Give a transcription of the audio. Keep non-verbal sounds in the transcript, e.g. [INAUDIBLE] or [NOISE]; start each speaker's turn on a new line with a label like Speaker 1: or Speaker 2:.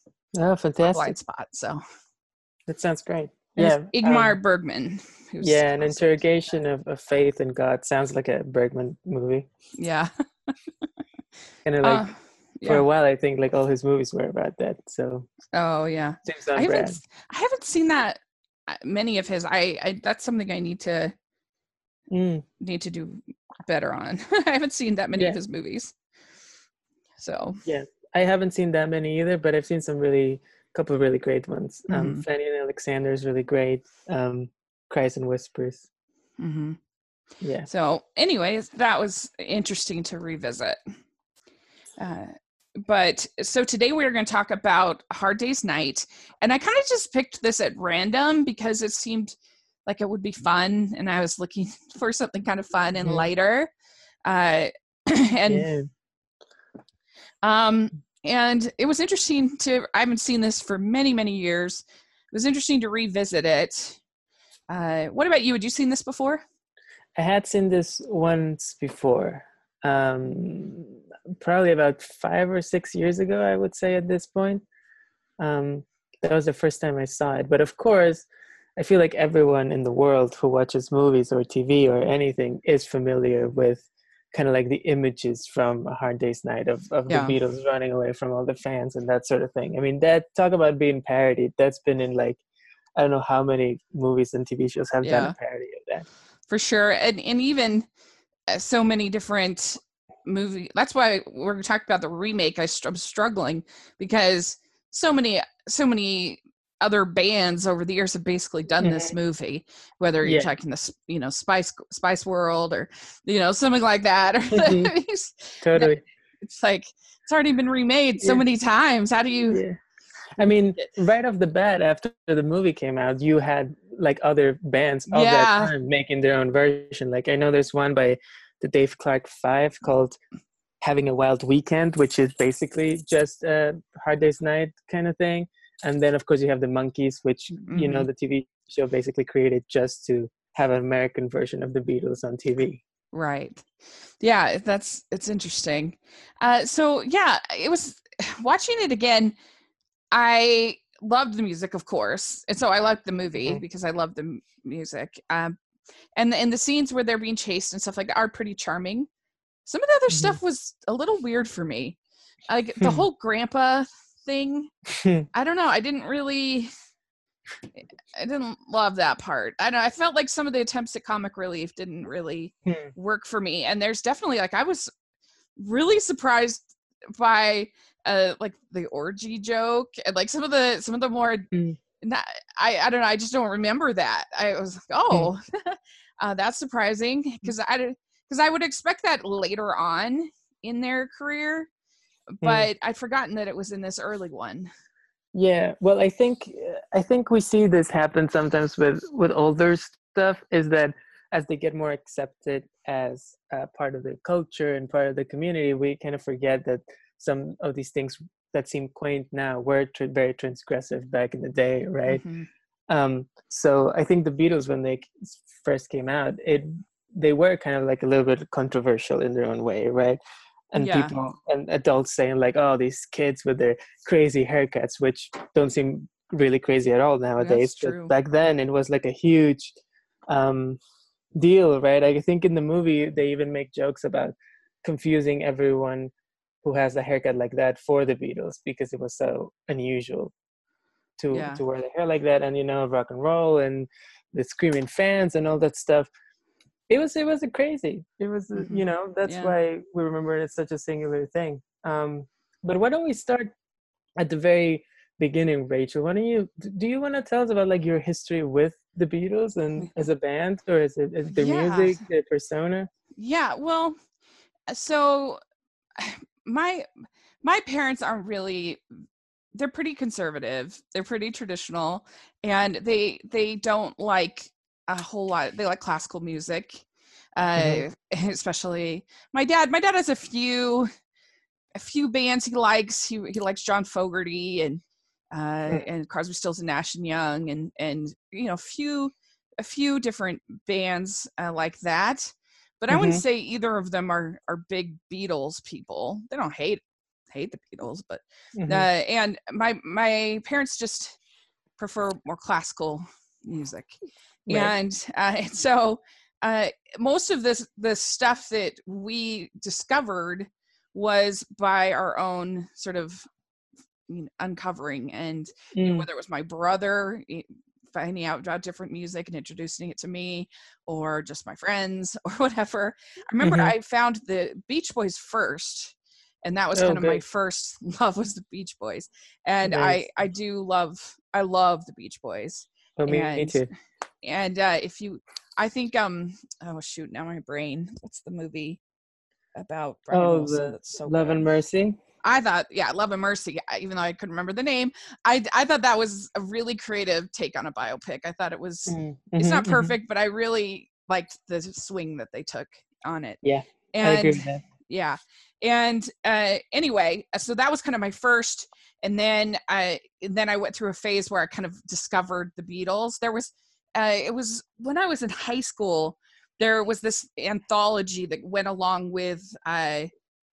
Speaker 1: Oh, fantastic.
Speaker 2: blind spot so
Speaker 1: That sounds great. Yeah.
Speaker 2: it's Ingmar
Speaker 1: um,
Speaker 2: bergman who's
Speaker 1: yeah, an interrogation of, of faith and God sounds like a Bergman movie.
Speaker 2: yeah [LAUGHS]
Speaker 1: Kind of like
Speaker 2: Uh,
Speaker 1: for a while, I think like all his movies were about that. So
Speaker 2: oh yeah
Speaker 1: seems
Speaker 2: I haven't,
Speaker 1: brand.
Speaker 2: s- I haven't seen that uh, many of his. I, I that's something I need to
Speaker 1: Mm,
Speaker 2: need to do better on. [LAUGHS] I haven't seen that many
Speaker 1: Yeah.
Speaker 2: of his movies. So
Speaker 1: I haven't seen that many either, but I've seen some really couple of really great ones. Um,
Speaker 2: Mhm.
Speaker 1: Fanny and Alexander is really great. Um, Cries and Whispers.
Speaker 2: hmm
Speaker 1: Yeah.
Speaker 2: so anyways, that was interesting to revisit. Uh, but so today we're going to talk about Hard Day's Night, and I kind of just picked this at random because it seemed like it would be fun, and I was looking [LAUGHS] for something kind of fun and
Speaker 1: Mhm.
Speaker 2: lighter. Uh, [CLEARS THROAT] and
Speaker 1: yeah.
Speaker 2: Um, and it was interesting to, I haven't seen this for many, many years. It was interesting to revisit it. Uh, what about you? Had you seen this before?
Speaker 1: I had seen this once before. Um, probably about five or six years ago, I would say at this point. Um, that was the first time I saw it. But of course, I feel like everyone in the world who watches movies or TV or anything is familiar with kind of like the images from A Hard Day's Night of, of
Speaker 2: Yeah.
Speaker 1: the Beatles running away from all the fans and that sort of thing. I mean, that talk about being parodied, that's been in like I don't know how many movies and TV shows have done a parody of that.
Speaker 2: for sure and and even uh, so many different movie that's why we're talking about the remake I i'm struggling because so many so many other bands over the years have basically done this movie whether you're
Speaker 1: Yeah.
Speaker 2: talking the you know spice spice world or you know something like that [LAUGHS]
Speaker 1: Mhm. Totally.
Speaker 2: it's like it's already been remade so
Speaker 1: Yeah.
Speaker 2: many times how do you
Speaker 1: Yeah. I mean, right off the bat, after the movie came out, you had like other bands of that time making their own version. Like I know there's one by the Dave Clark Five called "Having a Wild Weekend," which is basically just a Hard Day's Night kind of thing. And then, of course, you have the Monkees, which you know
Speaker 2: Mhm.
Speaker 1: the TV show basically created just to have an American version of the Beatles on TV.
Speaker 2: Right. Yeah, that's it's interesting. Uh so yeah, it was [SIGHS] watching it again, I loved the music, of course. And so I liked the movie
Speaker 1: Mhm.
Speaker 2: because I love the m- music. Um and the, and the scenes where they're being chased and stuff like that are pretty charming. Some of the other
Speaker 1: Mhm.
Speaker 2: stuff was a little weird for me. Like the [LAUGHS] whole grandpa thing, [LAUGHS] I don't know. I didn't really I didn't love that part. I know I felt like some of the attempts at comic relief didn't really
Speaker 1: Hmm.
Speaker 2: work for me. And there's definitely like I was really surprised by uh like the orgy joke and like some of the some of the more
Speaker 1: Mm.
Speaker 2: not, I I don't know, I just don't remember that. I was like, oh [LAUGHS] uh, that's surprising because I because I would expect that later on in their career, but I'd forgotten that it was in this early one.
Speaker 1: Yeah, well, I think I think we see this happen sometimes with with older stuff. Is that as they get more accepted as uh, part of the culture and part of the community, we kind of forget that some of these things that seem quaint now were tr- very transgressive back in the day, right?
Speaker 2: Mhm.
Speaker 1: Um, so I think the Beatles, when they first came out, it they were kind of like a little bit controversial in their own way, right? And
Speaker 2: Yeah.
Speaker 1: people and adults saying like, "Oh, these kids with their crazy haircuts," which don't seem really crazy at all nowadays. But back then, it was like a huge um, deal, right? I think in the movie they even make jokes about confusing everyone who has a haircut like that for the Beatles because it was so unusual to
Speaker 2: Yeah.
Speaker 1: to wear the hair like that and you know rock and roll and the screaming fans and all that stuff it was it was crazy it was uh,
Speaker 2: Mhm.
Speaker 1: you know that's
Speaker 2: Yeah.
Speaker 1: why we remember it as such a singular thing um but why don't we start at the very beginning rachel why don't you do you want to tell us about like your history with the beatles and as a band or is it is their
Speaker 2: Yeah.
Speaker 1: music their persona
Speaker 2: Yeah, well, so my my parents aren't really they're pretty conservative. They're pretty traditional and they they don't like a whole lot. They like classical music. Uh
Speaker 1: Mhm. [LAUGHS]
Speaker 2: especially my dad. My dad has a few a few bands he likes. He he likes John Fogerty and uh
Speaker 1: Mm.
Speaker 2: and Crosby, Stills and Nash and Young and and you know a few a few different bands uh, like that but I wouldn't
Speaker 1: Mhm.
Speaker 2: say either of them are are big Beatles people. They don't hate hate the Beatles, but
Speaker 1: Mhm.
Speaker 2: uh, and my my parents just prefer more classical music,
Speaker 1: Right.
Speaker 2: and uh, and [LAUGHS] so uh, most of this the stuff that we discovered was by our own sort of you know, uncovering and you know,
Speaker 1: Mm.
Speaker 2: whether it was my brother eh, finding out about different music and introducing it to me or just my friends [LAUGHS] or whatever i remember
Speaker 1: Mhm.
Speaker 2: i found the beach boys first and that was
Speaker 1: Oh,
Speaker 2: kind of my first [LAUGHS] love was the beach boys and
Speaker 1: Nice.
Speaker 2: i i do love i love the beach boys
Speaker 1: oh me, me too
Speaker 2: and uh if you i think um oh shoot now my brain what's the movie about Brian
Speaker 1: oh
Speaker 2: Wilson
Speaker 1: the
Speaker 2: that's so
Speaker 1: love
Speaker 2: good?
Speaker 1: and mercy
Speaker 2: I thought, yeah, Love and Mercy. Even though I couldn't remember the name, I I thought that was a really creative take on a biopic. I thought it was.
Speaker 1: Mm.
Speaker 2: It's
Speaker 1: Mhm,
Speaker 2: not
Speaker 1: mhm.
Speaker 2: perfect, but I really liked the swing that they took on it.
Speaker 1: Yeah, I
Speaker 2: and
Speaker 1: agree with that.
Speaker 2: yeah, and uh, anyway, so that was kind of my first, and then I then I went through a phase where I kind of discovered the Beatles. There was, uh, it was when I was in high school. There was this anthology that went along with. Uh,